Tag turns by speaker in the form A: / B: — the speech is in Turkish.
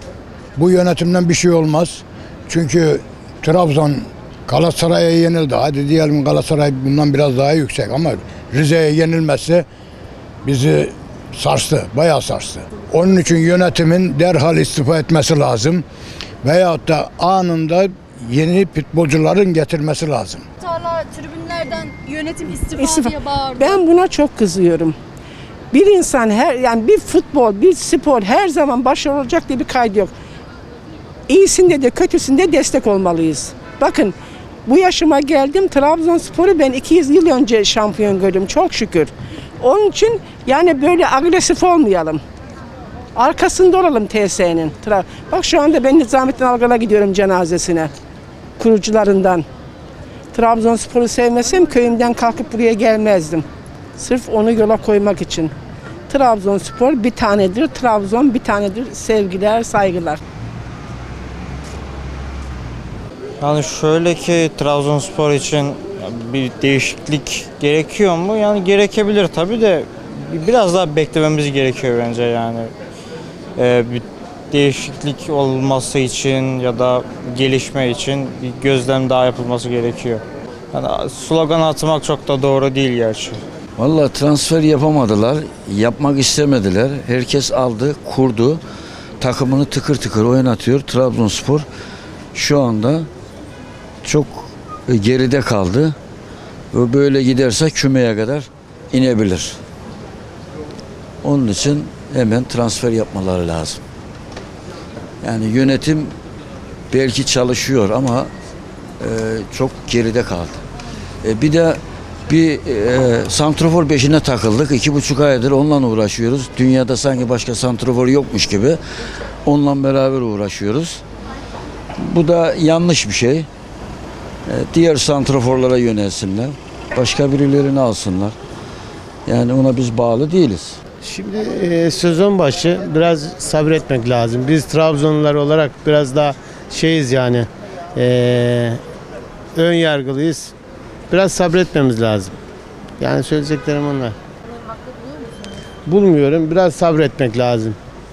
A: Bu yönetimden bir şey olmaz. Çünkü Trabzon Galatasaray'a yenildi. Hadi diyelim Galatasaray bundan biraz daha yüksek ama Rize'ye yenilmezse bizi sarstı, bayağı sarstı. Onun için yönetimin derhal istifa etmesi lazım. Veyahut da anında yeni futbolcuların getirmesi lazım.
B: Taraftarlar tribünlerden yönetim istifa,
C: İstifa.
B: diye bağırdı.
C: Ben buna çok kızıyorum. Bir insan her yani bir futbol, bir spor her zaman başarılı olacak diye bir kaydı yok. İyisinde de kötüsünde destek olmalıyız. Bakın bu yaşıma geldim Trabzonspor'u ben 200 yıl önce şampiyon gördüm çok şükür. Onun için yani böyle agresif olmayalım. Arkasında olalım TSE'nin. Tra- Bak şu anda ben Nizamettin Algal'a gidiyorum cenazesine. Kurucularından. Trabzonspor'u sevmesem köyümden kalkıp buraya gelmezdim. Sırf onu yola koymak için. Trabzonspor bir tanedir, Trabzon bir tanedir. Sevgiler, saygılar.
D: Yani şöyle ki Trabzonspor için bir değişiklik gerekiyor mu? Yani gerekebilir tabii de biraz daha beklememiz gerekiyor bence yani. Ee, değişiklik olması için ya da gelişme için bir gözlem daha yapılması gerekiyor. Yani slogan atmak çok da doğru değil gerçi.
E: Vallahi transfer yapamadılar, yapmak istemediler. Herkes aldı, kurdu. Takımını tıkır tıkır oynatıyor. Trabzonspor şu anda çok geride kaldı. Ve böyle giderse kümeye kadar inebilir. Onun için hemen transfer yapmaları lazım. Yani yönetim belki çalışıyor ama e, çok geride kaldı. E, bir de bir e, santrofor beşine takıldık. iki buçuk aydır onunla uğraşıyoruz. Dünyada sanki başka santrofor yokmuş gibi onunla beraber uğraşıyoruz. Bu da yanlış bir şey. E, diğer santroforlara yönelsinler. Başka birilerini alsınlar. Yani ona biz bağlı değiliz.
F: Şimdi e, sezon başı biraz sabretmek lazım. Biz Trabzonlular olarak biraz daha şeyiz yani e, ön yargılıyız. Biraz sabretmemiz lazım. Yani söyleyeceklerim onlar. Bulmuyorum. Biraz sabretmek lazım.